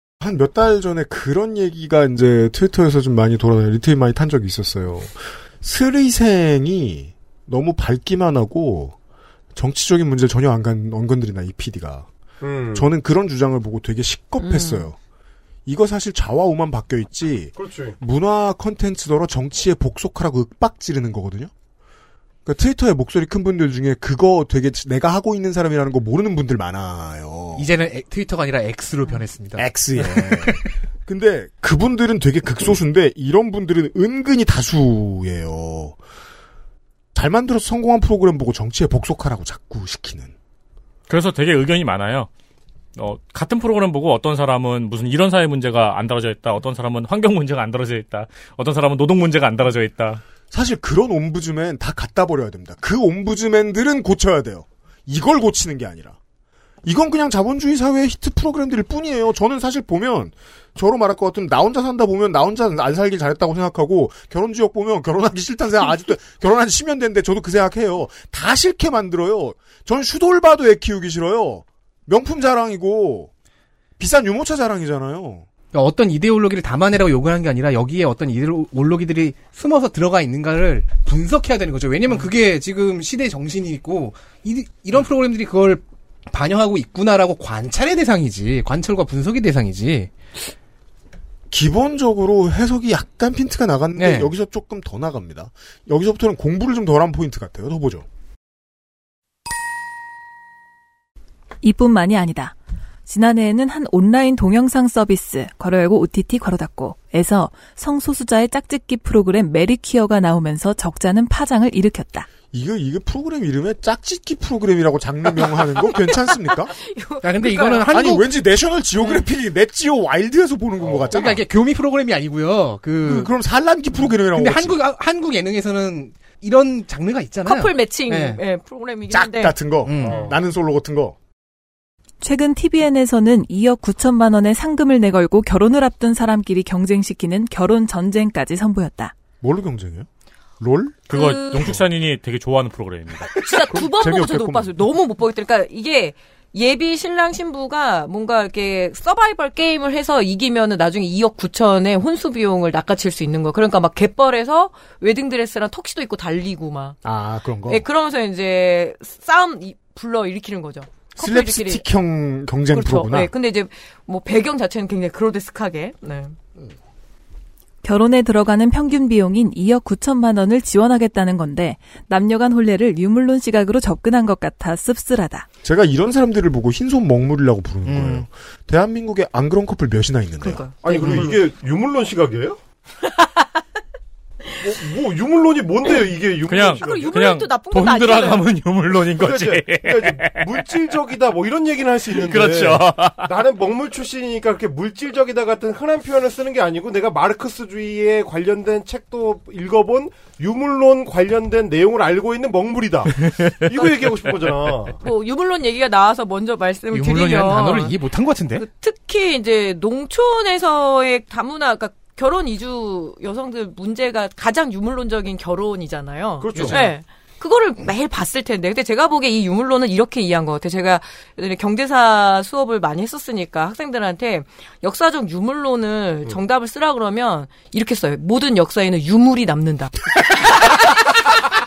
한 몇 달 전에 그런 얘기가 이제 트위터에서 좀 많이 돌아다니 리트윗 많이 탄 적이 있었어요. 스리생이 너무 밝기만 하고 정치적인 문제 전혀 안 간 언건들이나 이 PD가 음. 저는 그런 주장을 보고 되게 식겁했어요. 이거 사실 좌와우만 바뀌어 있지. 그렇지. 문화 컨텐츠더러 정치에 복속하라고 윽박 지르는 거거든요. 그러니까 트위터에 목소리 큰 분들 중에 그거 되게 지- 내가 하고 있는 사람이라는 거 모르는 분들 많아요. 이제는 에- 트위터가 아니라 어. X로 변했습니다. X예. 근데 그분들은 되게 극소수인데 이런 분들은 은근히 다수예요. 잘 만들어서 성공한 프로그램 보고 정치에 복속하라고 자꾸 시키는. 그래서 되게 의견이 많아요. 어, 같은 프로그램 보고 어떤 사람은 무슨 이런 사회 문제가 안 다뤄져 있다. 어떤 사람은 환경 문제가 안 다뤄져 있다. 어떤 사람은 노동 문제가 안 다뤄져 있다. 사실 그런 옴부즈맨 다 갖다 버려야 됩니다. 그 옴부즈맨들은 고쳐야 돼요. 이걸 고치는 게 아니라. 이건 그냥 자본주의 사회의 히트 프로그램들일 뿐이에요. 저는 사실 보면 저로 말할 것 같으면 나 혼자 산다 보면 나 혼자 안 살길 잘했다고 생각하고 결혼 지역 보면 결혼하기 싫다는 생각 아직도 결혼한 지 10년 됐는데 저도 그 생각해요. 다 싫게 만들어요. 전 슈돌 봐도 애 키우기 싫어요. 명품 자랑이고 비싼 유모차 자랑이잖아요. 그러니까 어떤 이데올로기를 담아내라고 요구하는 게 아니라 여기에 어떤 이데올로기들이 숨어서 들어가 있는가를 분석해야 되는 거죠. 왜냐면 그게 지금 시대 정신이 있고 이, 런 프로그램들이 그걸 반영하고 있구나라고 관찰의 대상이지 관찰과 분석의 대상이지. 기본적으로 해석이 약간 핀트가 나갔는데 네. 여기서 조금 더 나갑니다. 여기서부터는 공부를 좀 덜한 포인트 같아요. 더 보죠. 이뿐만이 아니다. 지난해에는 한 온라인 동영상 서비스 괄호 열고 OTT 괄호 닫고에서 성소수자의 짝짓기 프로그램 메리퀴어가 나오면서 적잖은 파장을 일으켰다. 이거 이게 프로그램 이름에 짝짓기 프로그램이라고 장르명 하는 거 괜찮습니까? 야, 근데 이거는 한국 아니 왠지 내셔널 지오그래픽이 넷지오 와일드에서 보는 건 것 같잖아. 그러니까 이게 교미 프로그램이 아니고요. 그, 그럼 산란기 프로그램이라고. 근데 그러지. 한국 아, 한국 예능에서는 이런 장르가 있잖아요. 커플 매칭 네. 예, 프로그램이긴 짝 한데 같은 음. 거, 어. 나는 솔로 같은 거. 최근 TVN에서는 2억 9천만 원의 상금을 내걸고 결혼을 앞둔 사람끼리 경쟁시키는 결혼 전쟁까지 선보였다. 뭘로 경쟁해요? 롤? 그거 그- 농축산인이 되게 좋아하는 프로그램입니다. 진짜 두 번 보고 저도 못 재미없겠구만. 봤어요. 너무 못 보겠다. 그러니까 이게 예비 신랑 신부가 뭔가 이렇게 서바이벌 게임을 해서 이기면은 나중에 2억 9천의 혼수 비용을 낚아챌 수 있는 거. 그러니까 막 갯벌에서 웨딩 드레스랑 턱시도 입고 달리고 막. 아 그런 거. 예, 그러면서 이제 싸움 이- 불러 일으키는 거죠. 커플들끼리. 슬랩스틱형 경쟁 그렇죠. 프로구나. 예, 근데 이제 뭐 배경 자체는 굉장히 그로데스크하게. 네. 결혼에 들어가는 평균 비용인 2억 9천만 원을 지원하겠다는 건데 남녀간 혼례를 유물론 시각으로 접근한 것 같아 씁쓸하다. 제가 이런 사람들을 보고 흰손 먹물이라고 부르는 거예요. 대한민국에 안 그런 커플 몇이나 그러니까. 있는데요. 네, 네. 아니 음. 그리고 이게 유물론 시각이에요? 뭐, 뭐 유물론이 뭔데요? 이게 유물론 그냥- 아, 시각. 그럼 유물론이 또 나쁜 건 그냥 돈 아니잖아요. 들어가면 유물론인 거지. 그러니까 물질적이다 뭐 이런 얘기는 할 수 있는데. 그렇죠. 나는 먹물 출신이니까 그렇게 물질적이다 같은 흔한 표현을 쓰는 게 아니고 내가 마르크스주의에 관련된 책도 읽어본 유물론 관련된 내용을 알고 있는 먹물이다. 이거 얘기하고 싶은 거잖아. 어, 뭐 유물론 얘기가 나와서 먼저 말씀을 유물론이라는 드리면 단어를 이해 못한 것 같은데. 그 특히 이제 농촌에서의 다문화, 그러니까 결혼 이주 여성들 문제가 가장 유물론적인 결혼이잖아요. 그렇죠. 네. 그거를 매일 봤을 텐데. 근데 제가 보기에 이 유물론은 이렇게 이해한 것 같아요. 제가 예전에 경제사 수업을 많이 했었으니까 학생들한테 역사적 유물론을 정답을 쓰라 그러면 이렇게 써요. 모든 역사에는 유물이 남는다.